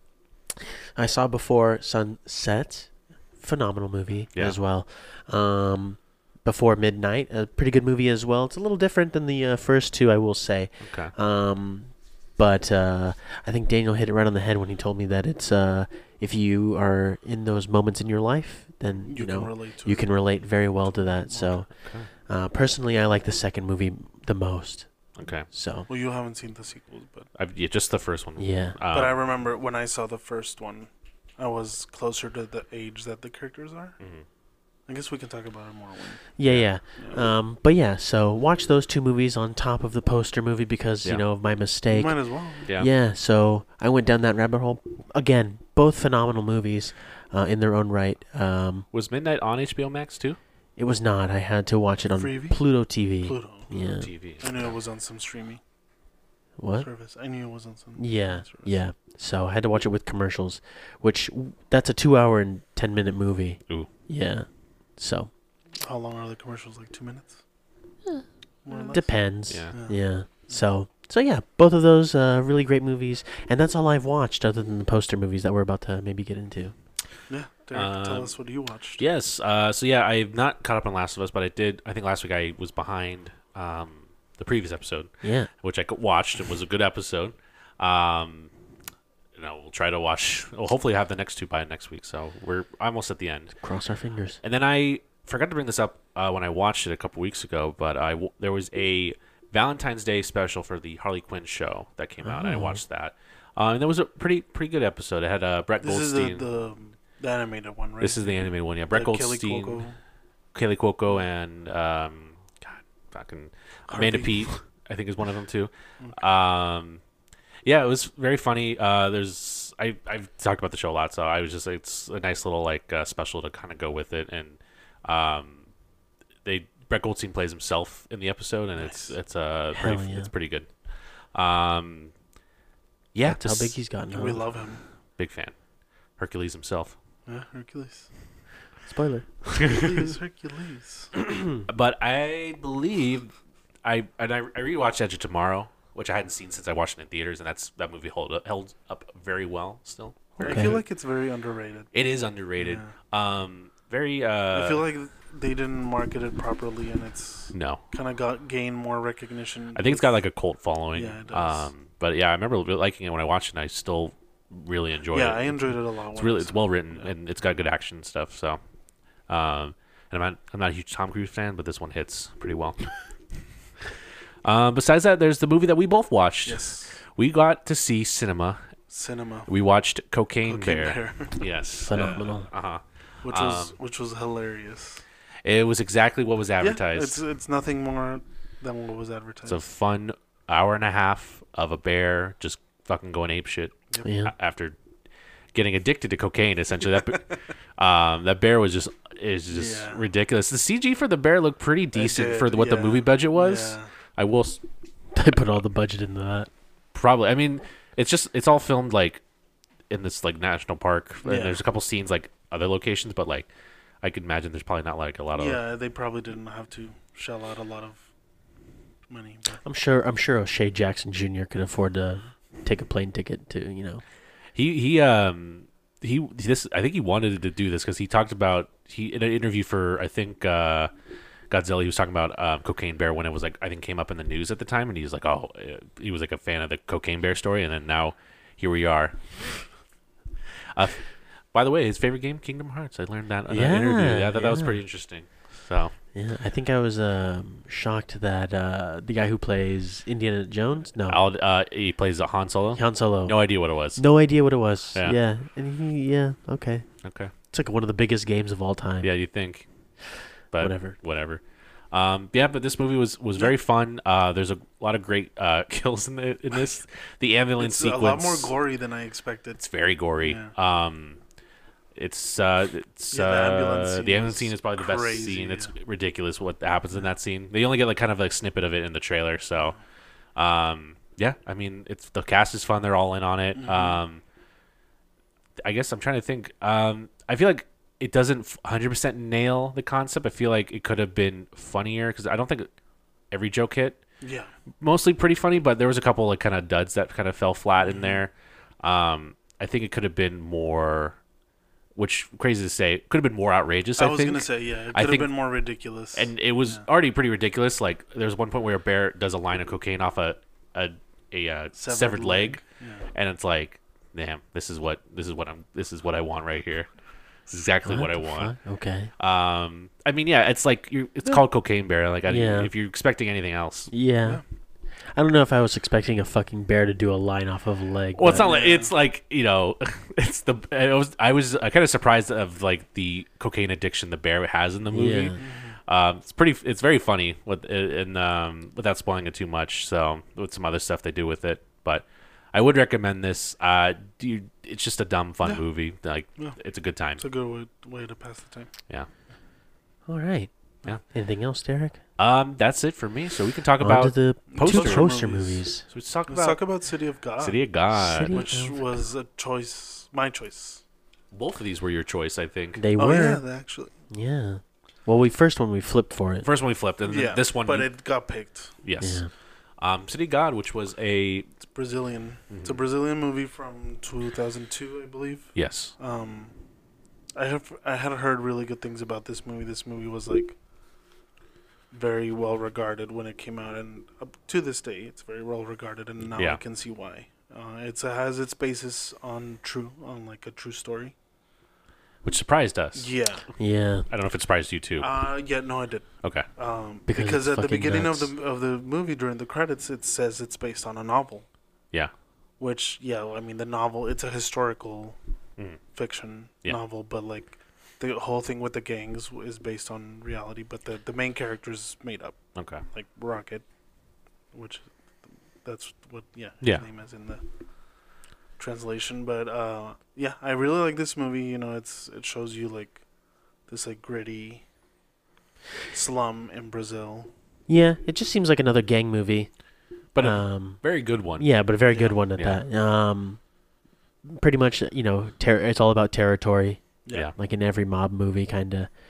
I saw before sunset, phenomenal movie Yeah. as well. Um, before midnight, a pretty good movie as well. It's a little different than the uh, first two, I will say. Okay. Um, but uh, I think Daniel hit it right on the head when he told me that it's uh, if you are in those moments in your life, then you, You know can relate to you it. can relate very well to that. So Okay. uh, personally, I like the second movie the most. Okay. So Well, you haven't seen the sequels, but I've, yeah, just the first one. yeah, Um, but I remember when I saw the first one, I was closer to the age that the characters are. Mm-hmm. mhm. I guess we can talk about it more. When, yeah, yeah. yeah. Um, but yeah, so watch those two movies on top of the poster movie because Yeah. you know of my mistake. Might as well. Yeah. Yeah, so I went down that rabbit hole again. Both phenomenal movies uh, in their own right. Um, Was midnight on HBO Max too? It was not. I had to watch it on Freevee? Pluto TV. Pluto. Yeah. TV. I knew it was on some streaming What? service. I knew it was on some. Yeah, service. yeah. So I had to watch it with commercials, which w- that's a two-hour and ten-minute movie. Ooh. Yeah. So How long are the commercials? Like two minutes. More or less? depends. Yeah. Yeah. So so yeah, both of those uh, really great movies, and that's all I've watched other than the poster movies that we're about to maybe get into. Yeah, Derek, Um, tell us what you watched. Yes. Uh, so yeah, I've not caught up on Last of Us, but I did. I think last week I was behind um, the previous episode. Yeah. which I watched. It was a good episode. Um, you know, we'll try to watch. We'll hopefully have the next two by next week. So we're almost at the end. Cross our fingers. And then I forgot to bring this up uh, when I watched it a couple weeks ago, but I w- there was a Valentine's Day special for the Harley Quinn show that came out, and I watched that. Uh, and that was a pretty pretty good episode. It had uh, Brett This is Goldstein. the, the the animated one, right? this is the animated one, yeah. Brett The Kelly Goldstein, Cuoco. Kaylee Cuoco, and um, God, fucking Amanda Harvey. Pete, I think is one of them too. Um, yeah, it was very funny. Uh, there's I I've talked about the show a lot, so I was just it's a nice little like uh, special to kind of go with it, and um, they Brett Goldstein plays himself in the episode, and it's it's uh pretty, Hell yeah. it's pretty good. Um, yeah, How just big he's gotten. We Uh-huh. huh? love him. big fan, Hercules himself. Yeah, Hercules. Spoiler. Hercules, Hercules. But I believe I and I, I rewatched Edge of Tomorrow, which I hadn't seen since I watched it in theaters, and that's that movie held up, held up very well still. Very I Okay. feel good. like it's very underrated. it is underrated. Um, very. Uh, I feel like they didn't market it properly, and it's no. kind of got gained more recognition. I think it's got like a cult following. Yeah, it does. Um, but yeah, I remember really liking it when I watched it. and I still really enjoyed yeah, it. I enjoyed it a lot. it's really it's well written and it's got good action and stuff. So, um, and I'm not I'm not a huge Tom Cruise fan, but this one hits pretty well. um, besides that, there's the movie that we both watched. yes, We got to see cinema. cinema, We watched Cocaine, Cocaine Bear. Bear, Yes. Phenomenal. Uh huh. which Um, was which was hilarious. It was exactly what was Yeah, advertised. it's it's, it's nothing more than what was advertised. a fun hour and a half of a bear just fucking going ape shit Yeah. after getting addicted to cocaine. Essentially, that be- um, that bear was just is just Yeah. ridiculous. The CG for the bear looked pretty decent for did, what the yeah, movie budget was. yeah. I will s- They put all the budget into that. probably i mean it's just it's all filmed like in this like national park and Yeah. there's a couple scenes like other locations but like i could imagine there's probably not like a lot of yeah, they probably didn't have to shell out a lot of money. But I'm sure. I'm sure O'Shea Jackson Jr. could afford to take a plane ticket to you know. he he um he this i think he wanted to do this because he talked about he in an interview for i think uh Godzilla, he was talking about um, Cocaine Bear when it was like I think came up in the news at the time, and eh, he was like, "Oh, uh, he was like a fan of the Cocaine Bear story," and then now here we are. Uh, f- by the way, his favorite game, Kingdom Hearts. I learned that in Yeah, an interview. Yeah, I thought that was yeah. pretty interesting. So Yeah, I think I was um, shocked that uh, the guy who plays Indiana Jones, no, I'll, uh, he plays a Han Solo. Han Solo, No idea what it was. no idea what it was. Yeah. Yeah, and he, yeah, okay, Okay. it's like one of the biggest games of all time. Yeah, you think. But Whatever. Whatever. Um, yeah, but this movie was, was very fun. Uh, there's a lot of great uh, kills in the in this. The ambulance It's a sequence. lot more gory than I expected. It's very gory. Um, it's uh, it's Yeah, the ambulance uh, scene the ambulance was scene is probably the best crazy, scene. It's yeah. ridiculous what happens in that scene. They only get like kind of like snippet of it in the trailer. So, um, yeah, I mean, it's the cast is fun. They're all in on it. Mm-hmm. Um, I guess I'm trying to think. Um, I feel like it doesn't f- 100% nail the concept. I feel like it could have been funnier because I don't think every joke hit Yeah. mostly pretty funny, but there was a couple like kind of duds that kind of fell flat in there. Um, I think it could have been more, which crazy to say, could have been more outrageous. I, I, was think. gonna say yeah. It could I have think- been more ridiculous. and it was already pretty ridiculous. Like there's one point where a bear does a line of cocaine off a a a uh, severed, Severed leg, leg. and it's like, damn, this is what this is what I'm this is what I want right here. This is exactly what, I the want. fuck? Okay. Um, I mean, yeah, it's like you it's called cocaine bear. Like, I, Yeah. if you're expecting anything else, Yeah. I don't know if I was expecting a fucking bear to do a line off of a leg. Well, it's but- not like it's like you know, it's the I was I was kind of surprised of like the cocaine addiction the bear has in the movie. Um, it's pretty. It's very funny with and um, without spoiling it too much. So with some other stuff they do with it, but I would recommend this. Uh, do you, it's just a dumb fun movie. Like Yeah. it's a good time. it's a good way, way to pass the time. yeah. All right. Yeah. Anything else, Derek? Um, that's it for me. So we can talk On to about. the poster two poster movies. movies. so let's talk Let's about, talk about City of God, City of God. City- which was a choice, my choice. Both of these were your choice, I think. They oh yeah, were. they actually. Yeah. Well, we first one we flipped for it. First one we flipped, and then Yeah, this one. but you- it got picked. yes. Yeah. Um, City of God, which was a It's Brazilian. Mm-hmm. It's a Brazilian movie from 2002, I believe. yes. Um, I have I had heard really good things about this movie. This movie was like very well regarded when it came out, and up to this day, it's very well regarded. And now Yeah. I can see why. Uh, it's, it has its basis on true, on like a true story. which surprised us. Yeah. Yeah. I don't know if it surprised you too. Uh, yeah. No, I did. okay. Um, Because because it's at the fucking beginning nuts. of the of the movie during the credits, it says it's based on a novel. Yeah. Which yeah, I mean the novel. It's a historical Mm. fiction Yeah. novel, but like the whole thing with the gangs w- is based on reality. But the the main character is made up, Okay. like Rocket, which that's what yeah his Yeah. name is in the translation. But uh, yeah, I really like this movie. You know, it's it shows you like this like gritty slum in Brazil. Yeah. It just seems like another gang movie. But a um, very good one. yeah, but a very Yeah. good one at Yeah. that. Um, pretty much, you know, ter- it's all about territory, Yeah. like in every mob movie, kind